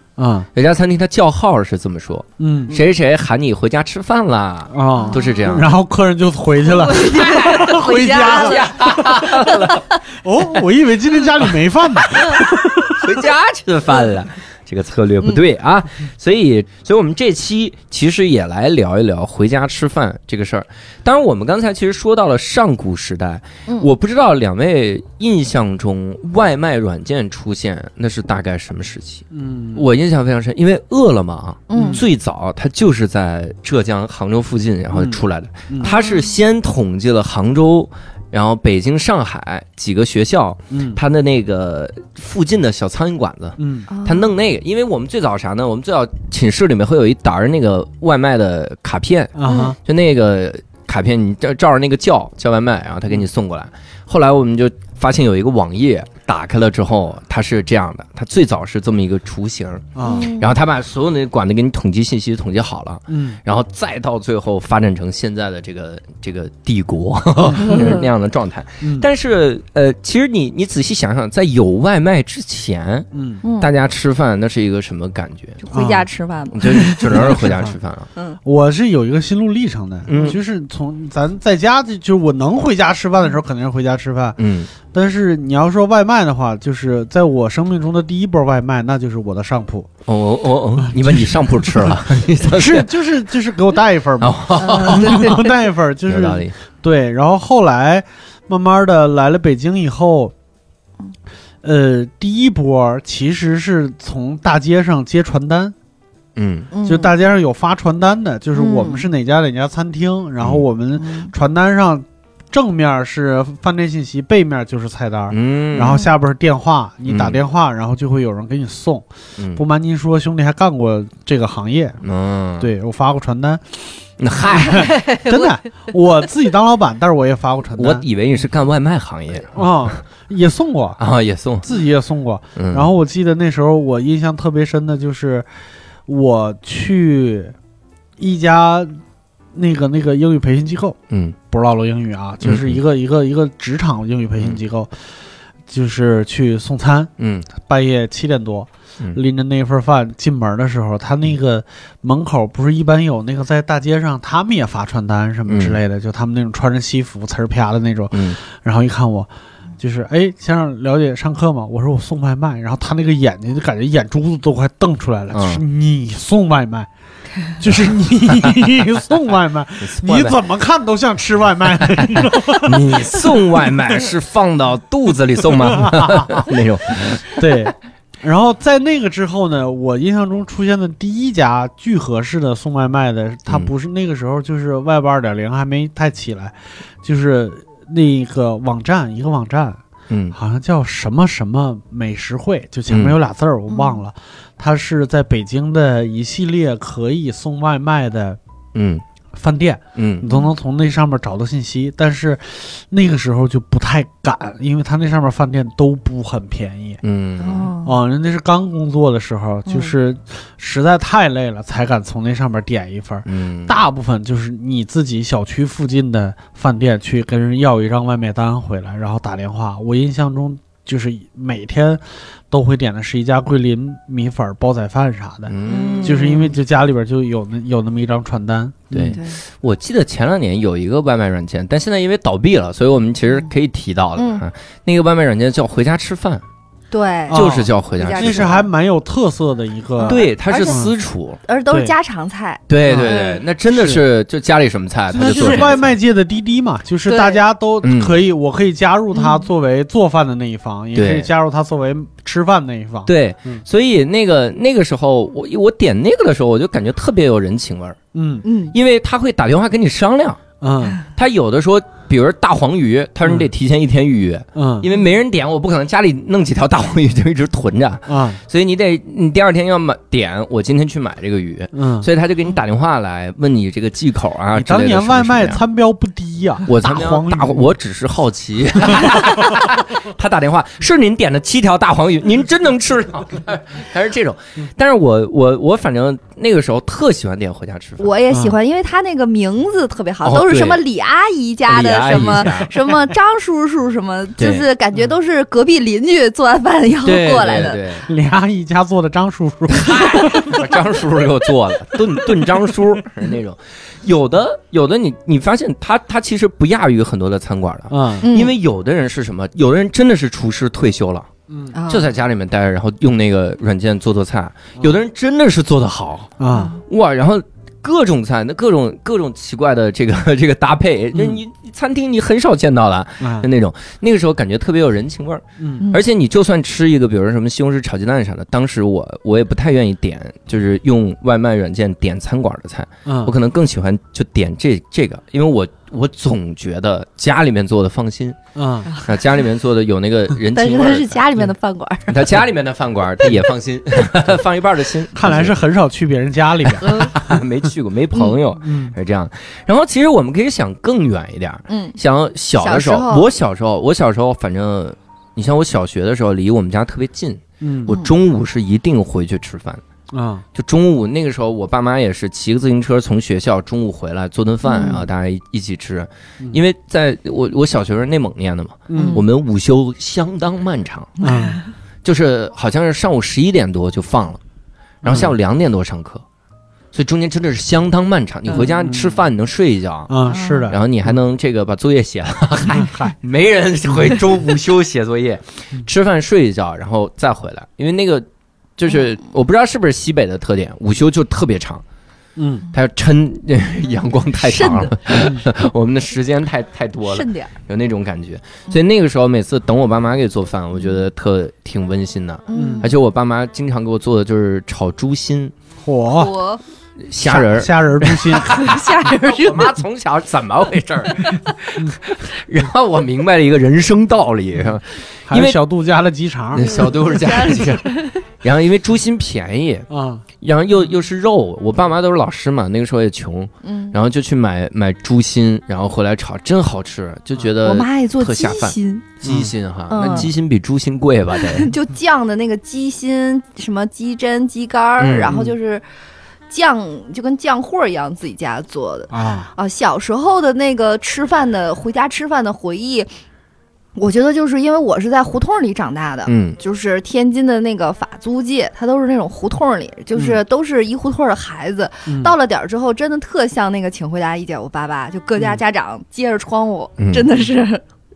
啊，有一家餐厅它叫号是这么说：嗯谁谁谁喊你回家吃饭啦，啊，都是这样。然后客人就 回去了。 回家了，哦，我以为今天家里没饭呢。回家吃饭了。 这个策略不对啊，所以，所以我们这期其实也来聊一聊回家吃饭这个事儿。当然，我们刚才其实说到了上古时代，嗯我不知道两位印象中外卖软件出现那是大概什么时期？嗯我印象非常深，因为饿了么啊嗯最早它就是在浙江杭州附近然后出来的，嗯它是先统计了杭州，然后北京、上海几个学校嗯它的那个附近的小苍蝇馆子。嗯哦他弄那个，因为我们最早啥呢？我们最早寝室里面会有一沓儿那个外卖的卡片，啊哈就那个卡片你照照着那个叫叫外卖，然后他给你送过来。后来我们就发现有一个网页，打开了之后它是这样的，它最早是这么一个雏形，嗯哦啊然后他把所有的管子给你统计信息统计好了。嗯然后再到最后发展成现在的这个这个帝国 就是那样的状态，嗯但是呃，其实你你仔细想想，在有外卖之前，嗯，嗯大家吃饭那是一个什么感觉？ 就回家吃饭吧。你就只能是回家吃饭啊了。我是有一个心路历程的嗯，就是从咱在家就就我能回家吃饭的时候，肯定是回家吃饭。嗯，但是你要说外卖的话，就是在我生命中的第一波外卖，那就是我的上铺，哦哦哦哦，你把你上铺吃了，你倒是呃 哦就是就是给我带一份嘛，嗯对给我 带一份， 就有是道理。对，然后后来慢慢的来了北京以后，呃，第一波其实是从大街上接传单，嗯嗯就大街上有发传单的，就是我们嗯是哪家哪家餐厅，然后嗯我们嗯传单上正面是饭店信息，背面就是菜单。嗯，然后下边是电话，你打嗯电话，然后就会有人给你送。嗯不瞒您说，兄弟还干过这个行业，嗯，对我发过传 单，那嗨，真的，我自己当老板，但是我也发过传单。我以为你是干外卖行业啊、也送过，啊，也送。自己也送过。嗯然后我记得那时候我印象特别深的就是，我去一家那个那个英语培训机构，嗯不是老罗英语啊，就是一个、一个一个职场英语培训机构，就是去送餐，嗯半夜七点多嗯拎着那份饭进门的时候，他那个门口不是一般有那个在大街上他们也发传单什么之类的，就他们那种穿着西服呲儿啪的那种，嗯然后一看我。就是哎，先生了解上课吗？我说我送外卖，然后他那个眼睛就感觉眼珠子都快瞪出来了，嗯就是你送外卖，就是你送外卖，你怎么看都像吃外卖那种。你送外卖是放到肚子里送 吗？那种，对，然后在那个之后呢，我印象中出现的第一家巨合适的送外卖的，它嗯不是那个时候就是 Web 二点零还没太起来，就是那个网站一个网站，嗯好像叫什么什么美食会，就前面有俩字儿我忘了，它是在北京的一系列可以送外卖的嗯饭店。你嗯都能从那上面找到信息，但是那个时候就不太敢，因为他那上面饭店都不很便宜嗯哦，啊、人家是刚工作的时候，就是实在太累了才敢从那上面点一份儿。嗯，大部分就是你自己小区附近的饭店去跟人要一张外卖单回来，然后打电话。我印象中就是每天都会点的是一家桂林米粉儿煲仔饭啥的，嗯，就是因为就家里边就有那有那么一张传单。对，对，我记得前两年有一个外卖软件，但现在因为倒闭了，所以我们其实可以提到了。嗯啊那个外卖软件叫“回家吃饭”，对哦，就是叫“回家回家吃那吃饭是还蛮有特色的一个，”。对，它是而且私厨。而且都对是家常菜，对对嗯对，那真的是就家里什么菜，他那做就什是么外菜卖界的滴滴嘛，就是对大家都嗯可以，我可以加入他嗯作为做饭的那一方，也可对以加入他作为吃饭那一方。，对嗯，所以那个那个时候，我我点那个的时候，我就感觉特别有人情味儿，嗯嗯，因为他会打电话跟你商量。嗯他有的时候，比如大黄鱼，他说你得提前一天预约，嗯因为没人点，我不可能家里弄几条大黄鱼就一直囤着，啊所以你得你第二天要买点，我今天去买这个鱼，嗯，所以他就给你打电话来问你这个忌口啊。你之类当的年什么外什么卖样餐标不低呀，我大他黄妈大鱼，我只是好奇。 他打电话是您点的七条大黄鱼，您真能吃了？还是这种？但是我我我反正那个时候特喜欢点回家吃饭。我也喜欢，因为他那个名字特别好，嗯哦都是什么对李阿姨家李的阿姨什么家什么张叔叔什么，对就是感觉都是隔壁邻居做完饭以后对过来对的，对，李阿姨家做的张 叔叔，把张叔叔给我做了 炖炖张叔是那种，有的有的你你发现他他其实不亚于很多的餐馆的，嗯嗯因为有的人是什么？有的人真的是厨师退休了，嗯啊就在家里面待着，然后用那个软件做做菜。有的人真的是做得好，啊，哇，然后各种菜，那各种各种奇怪的这个 这个搭嗯配，就你餐厅你很少见到了，嗯就那种那个时候感觉特别有人情味儿。嗯而且你就算吃一个，比如说什么西红柿炒鸡蛋啥的，当时我我也不太愿意点，就是用外卖软件点餐馆的菜，啊嗯我可能更喜欢就点这这个，因为我我总觉得家里面做的放心嗯啊，家里面做的有那个人但情是味他儿是在。家里面的饭馆儿，他家里面的饭馆，他也放心， 放一半的心。看来是很少去别人家里边。 没去过，没朋友。嗯是这样。然后其实我们可以想更远一点儿， 嗯想小的时小时候，候我小时候，我小时候，反正你像我小学的时候，离我们家特别近，嗯我中午是一定回去吃饭的。啊就中午那个时候，我爸妈也是骑个自行车从学校中午回来做顿饭，嗯然后大家一一起吃嗯。因为在我我小学是内蒙念的嘛，嗯我们午休相当漫长，嗯就是好像是上午十一点多就放了，然嗯后下午两点多上课，所以中间真的是相当漫长。你回家嗯你吃饭你能睡一觉，啊是的，然后你还能这个把作业写了，嗨嗨，嗯没人回周午休写作业，吃饭睡一觉，然后再回来，因为那个就是我不知道是不是西北的特点，午休就特别长，嗯它要抻 阳光太长了， 我们的时间太太多了，慎点儿，有那种感觉，所以那个时候每次等我爸妈给做饭，我觉得特挺温馨的。嗯嗯而，且我爸妈经常给我做的就是炒猪心、火我虾仁 儿，虾仁儿猪 心，吓人我妈从小怎么回事儿？嗯 然后我明白了一个人生道理，还因有为小杜家的鸡肠 那小都是家里的。 然后因为猪心便宜， 啊，然后又又是肉，我爸妈都是老师嘛，那个时候也穷，嗯，然后就去买买猪心，然后回来炒，真好吃，就觉我得妈爱做特鸡下饭 心，鸡心哈，嗯那鸡心比猪心贵吧得。就酱的那个鸡心，什么鸡胗、鸡肝嗯儿，然后就是酱就跟酱货一样自己家做的啊，啊。小时候的那个吃饭的回家吃饭的回忆，我觉得就是因为我是在胡同里长大的，嗯，就是天津的那个法租界，它都是那种胡同里，嗯就是都是一胡同的孩子。嗯到了点儿之后，真的特像那个《请回答一九八八》，就各家嗯家长接着窗户，嗯真的是六爷